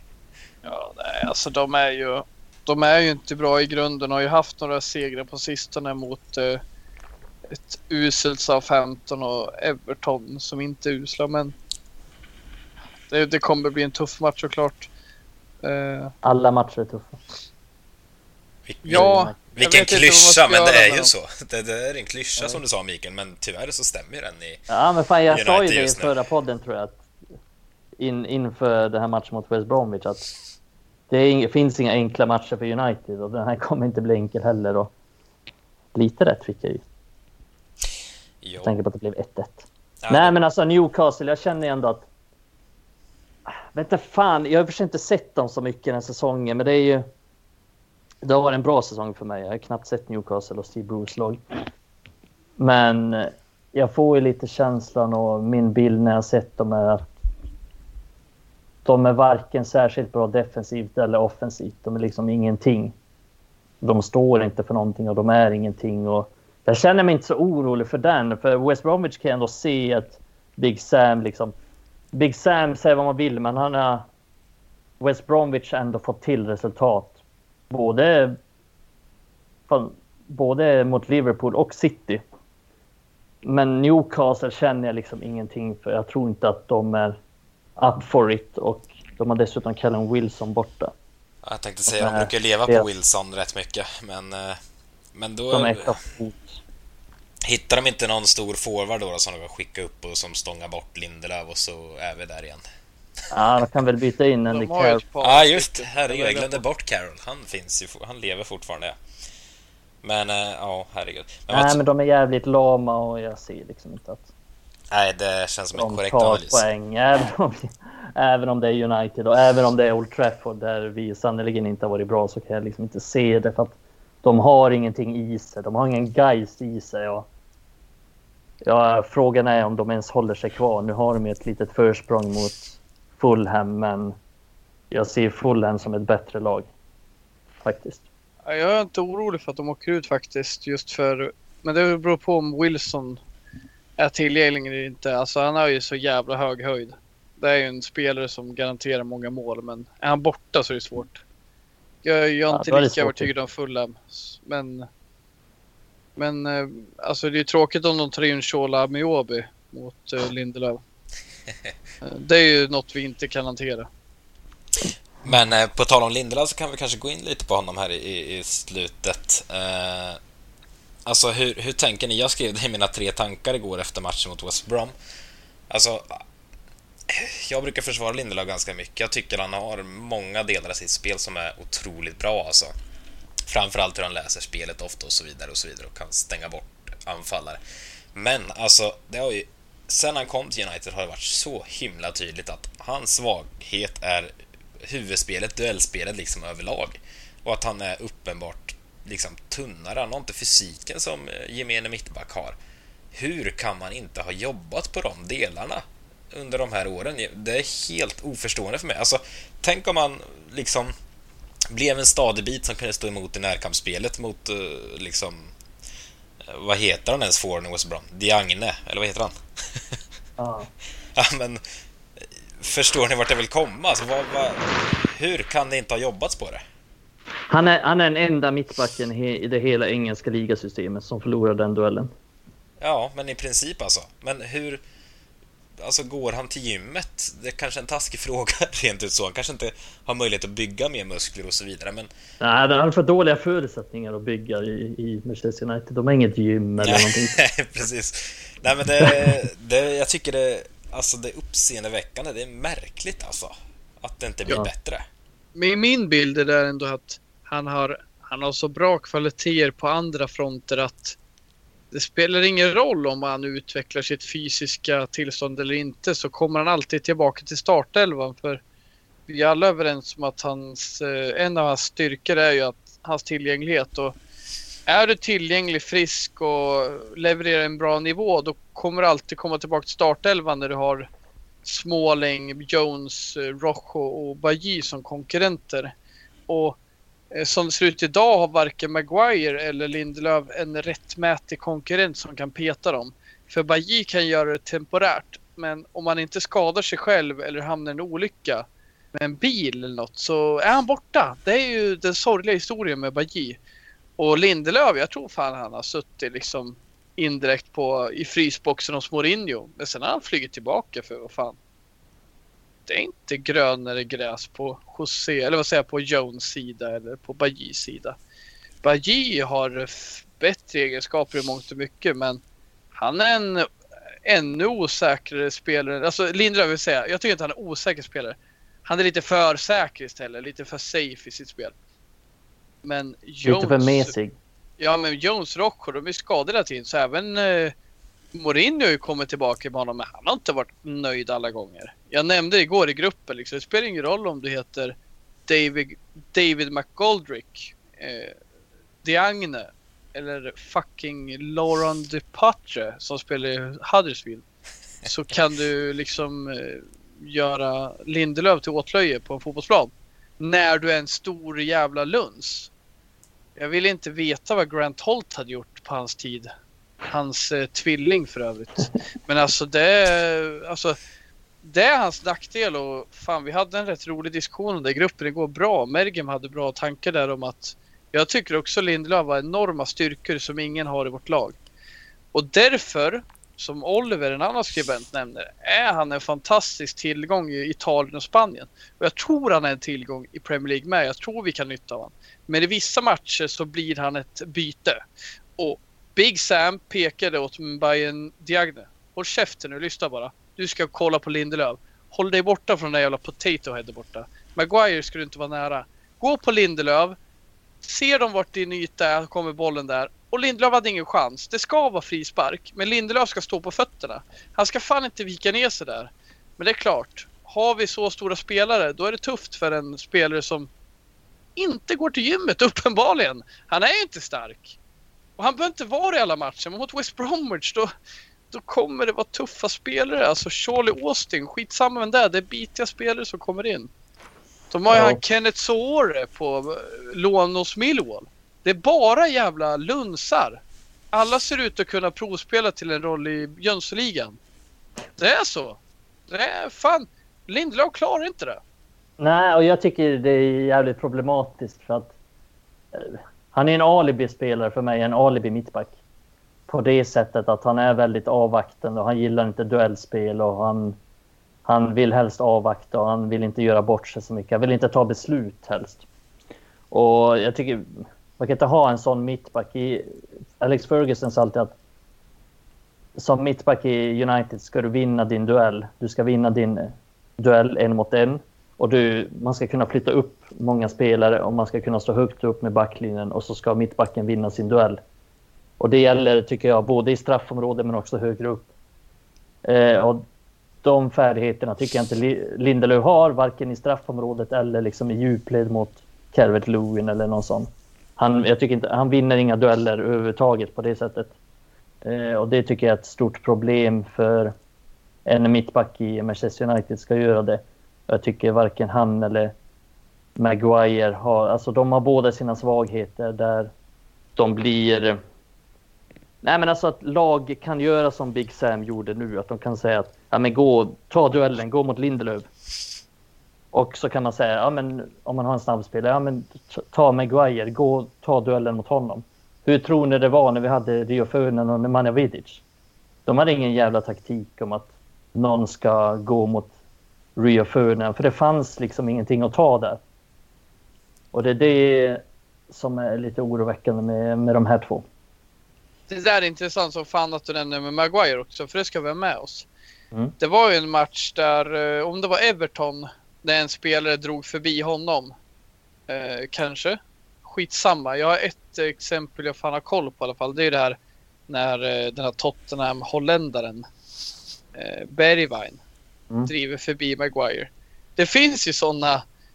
ja, nej, alltså de är ju... De är ju inte bra i grunden. Har ju haft några segrar på sistone mot eh, ett uselt Southampton och Everton som inte är usla men det, det kommer bli en tuff match såklart. Eh, Alla matcher är tuffa. Ja, Vilken klyscha, men det är ju så. Det, det är en klyscha Ja. som du sa Mikael, men tyvärr så stämmer den i... Ja, men fan jag sa ju det i förra podden tror jag. Att in, inför den här matchen mot West Bromwich att det är ing, finns inga enkla matcher för United och den här kommer inte bli enkel heller. Och lite rätt fick jag ju. Ja. Jag tänker på att det blev 1-1. Ja, Nej men alltså Newcastle, jag känner ändå att... Vänta fan, jag har för sig inte sett dem så mycket den här säsongen men det är ju... Det har varit en bra säsong för mig. Jag har knappt sett Newcastle och Steve Bruce lag. Men jag får ju lite känslan och min bild när jag sett dem är att de är varken särskilt bra defensivt eller offensivt. De är liksom ingenting. De står inte för någonting och de är ingenting. Och jag känner mig inte så orolig för den. För West Bromwich kan jag ändå se att Big Sam liksom... Big Sam säger vad man vill, men han har... West Bromwich har ändå fått till resultat. Både... Fan, både mot Liverpool och City. Men Newcastle känner jag liksom ingenting för. Jag tror inte att de är up for it. Och de har dessutom Callum Wilson borta. Jag tänkte säga, de Nej, brukar leva på Wilson rätt mycket, men... eh, Men då De är hittar de inte någon stor forward då, då som de kan skicka upp och som stångar bort Lindelöf och så är vi där igen. Ja, de kan väl byta in De ju Carroll. Ja, ah, just. Herregud, jag De glömde bort Carroll. Han finns ju, han lever fortfarande. ja. Men, eh, ja, herregud. Men Nej, men de är jävligt lama och jag ser liksom inte att nej, det känns som en de korrekt analys. poäng. Även om, även om det är United och även om det är Old Trafford där vi sannerligen inte har varit bra så kan jag liksom inte se det för att de har ingenting i sig. De har ingen geist i sig. Och, ja, frågan är om de ens håller sig kvar. Nu har de ju ett litet försprång mot Fulham men jag ser Fulham som ett bättre lag. Faktiskt. Ja, Jag är inte orolig för att de åker ut faktiskt. Just för... Men det beror på om Wilson är tillgänglig eller inte. Alltså han har ju så jävla hög höjd. Det är ju en spelare som garanterar många mål men är han borta så är det svårt. Jag, jag är Ja, inte lika övertygad om Fulham. Men... Men eh, alltså det är tråkigt om de tar in Shola Miobi mot uh, Lindelöf. Eh, Det är ju något vi inte kan hantera. Men eh, på tal om Lindelöf så kan vi kanske gå in lite på honom här i, i, i slutet. Eh, alltså hur, hur tänker ni? Jag skrev det i mina tre tankar igår efter matchen mot West Brom. Alltså, jag brukar försvara Lindelöf ganska mycket. Jag tycker han har många delar i sitt spel som är otroligt bra alltså. Framförallt hur han läser spelet ofta och så vidare och så vidare och kan stänga bort anfallare. Men alltså, det har ju sen han kom till United har det varit så himla tydligt att hans svaghet är huvudspelet, duellspelet liksom överlag. Och att han är uppenbart liksom tunnare. Han har inte fysiken som eh, gemene mittback har. Hur kan man inte ha jobbat på de delarna under de här åren? Det är helt oförstående för mig. Alltså, tänk om man liksom blev en stadig bit som kunde stå emot i närkampsspelet mot eh, liksom eh, vad heter han ens forwarden i West Brom? Diagne, eller vad heter han? Ja. Ja, men förstår ni vart jag vill komma? Alltså, vad, vad, hur kan det inte ha jobbats på det? Han, är, han är den enda mittbacken i det hela engelska ligasystemet som förlorade den duellen. Ja, men i princip alltså. Men hur... Alltså går han till gymmet? Det är kanske en taskig fråga rent ut så. Han kanske inte har möjlighet att bygga mer muskler och så vidare, men... Nej, de har för dåliga förutsättningar att bygga i, i Manchester United. De har inget gym eller någonting. Nej, precis. Nej, men det, det... Jag tycker det... Alltså det är uppseendeväckande. Det är märkligt alltså. Att det inte blir Ja. bättre. Men min bild är där ändå att han har, han har så bra kvaliteter på andra fronter att det spelar ingen roll om han utvecklar sitt fysiska tillstånd eller inte så kommer han alltid tillbaka till startelvan. För vi är alla överens om att hans, eh, en av hans styrkor är ju att hans tillgänglighet. Och är du tillgänglig, frisk och levererar en bra nivå då kommer du alltid komma tillbaka till startelvan när du har Småling, Jones, eh, Rojo och Bajy som konkurrenter. Och eh, som det ser ut idag har varken Maguire eller Lindelöf en rättmätig konkurrent som kan peta dem. För Bajy kan göra det temporärt. Men om man inte skadar sig själv eller hamnar i en olycka med en bil eller något så är han borta. Det är ju den sorgliga historien med Bajy. Och Lindelöf, jag tror fan han har suttit liksom indirekt på, i frysboxen hos Mourinho. Men sen har han flugit tillbaka för vad fan. det är inte grönare gräs på José, eller vad säger jag, på Jones sida eller på Bajis sida. Baji har bättre egenskaper i mångt och mycket men han är en ännu osäkrare spelare. Alltså Lindelöf vill säga, jag tycker inte han är osäker spelare. Han är lite för säker istället, lite för safe i sitt spel. Men Jones... Lite för mesig. Ja men Jones Rockford, de är skadade hela tiden så även eh, Mourinho har ju kommit tillbaka med honom men han har inte varit nöjd alla gånger. Jag nämnde igår i gruppen liksom, det spelar ingen roll om du heter David, David McGoldrick, eh, Diagne eller fucking Lauren Dupatre som spelar i Huddersfield. Så kan du liksom eh, göra Lindelöf till åtlöje på en fotbollsplan. När du är en stor jävla luns. Jag vill inte veta vad Grant Holt hade gjort på hans tid. Hans eh, tvilling för övrigt. Men alltså det, är- alltså det är hans nackdel och fan vi hade en rätt rolig diskussion om det i gruppen. Det går bra. Mergem hade bra tankar där om att jag tycker också Lindelöf har enorma styrkor som ingen har i vårt lag. Och därför, som Oliver, en annan skribent, nämner, är han en fantastisk tillgång i Italien och Spanien. Och jag tror han är en tillgång i Premier League med. Jag tror vi kan nytta av honom. Men i vissa matcher så blir han ett byte. Och Big Sam pekade åt Bayern Diagne. Håll käften nu, lyssna bara. Du ska kolla på Lindelöf. Håll dig borta från den där jävla potato head där borta. Maguire ska du inte vara nära. Gå på Lindelöf. Ser de vart din yta är, kommer bollen där. Och Lindelöf hade ingen chans. Det ska vara frispark. Men Lindelöf ska stå på fötterna. Han ska fan inte vika ner sig där. Men det är klart. Har vi så stora spelare, då är det tufft för en spelare som inte går till gymmet uppenbarligen. Han är ju inte stark. Och han behöver inte vara i alla matcher. Men mot West Bromwich då, då kommer det vara tuffa spelare. Alltså Charlie Austin, skitsamma med det. Det är bitiga spelare som kommer in. De har ju Ja. han Kenneth Soore på eh, lån hos Millwall. Det är bara jävla lunsar. Alla ser ut att kunna provspela till en roll i Jönssonligan. Det är så. Det är fan. Lindelöf klarar inte det. Nej, och jag tycker det är jävligt problematiskt för att eh, han är en alibi-spelare för mig, en alibi-mittback. På det sättet att han är väldigt avvaktande och han gillar inte duellspel och han, han vill helst avvakta och han vill inte göra bort sig så mycket. Han vill inte ta beslut helst. Och jag tycker man kan inte ha en sån mittback. I, Alex Ferguson sa alltid att som mittback i United ska du vinna din duell. Du ska vinna din eh, duell en mot en. Och du, man ska kunna flytta upp många spelare och man ska kunna stå högt upp med backlinjen och så ska mittbacken vinna sin duell. Och det gäller, tycker jag, både i straffområdet men också högre upp. Eh, och de färdigheterna tycker jag inte Lindelöf har, varken i straffområdet eller liksom i djupled mot Calvert Lewin eller någon sån. Han, jag tycker inte, han vinner inga dueller överhuvudtaget på det sättet. Eh, och det tycker jag är ett stort problem för en mittback i Manchester United ska göra det. Jag tycker varken han eller Maguire har, alltså de har båda sina svagheter där de blir... Nej men alltså att lag kan göra som Big Sam gjorde nu, att de kan säga att ja men gå, ta duellen, gå mot Lindelöf. Och så kan man säga, ja men om man har en snabbspelare, ja men ta Maguire, gå, ta duellen mot honom. Hur tror ni det var när vi hade Rio Ferdinand och Nemanja Vidic? De hade ingen jävla taktik om att någon ska gå mot Rio Ferdinand, för det fanns liksom ingenting att ta där. Och det är det som är lite oroväckande med, med de här två. Det där är intressant som fan att du nämner med Maguire också, för det ska vi ha med oss. Mm. Det var ju en match där, eh, om det var Everton, när en spelare drog förbi honom. Eh, kanske. Skitsamma. Jag har ett exempel jag fan har koll på i alla fall. Det är det här när eh, den här Tottenham-holländaren eh, Bergwijn Mm. driver förbi Maguire. Det finns ju sådana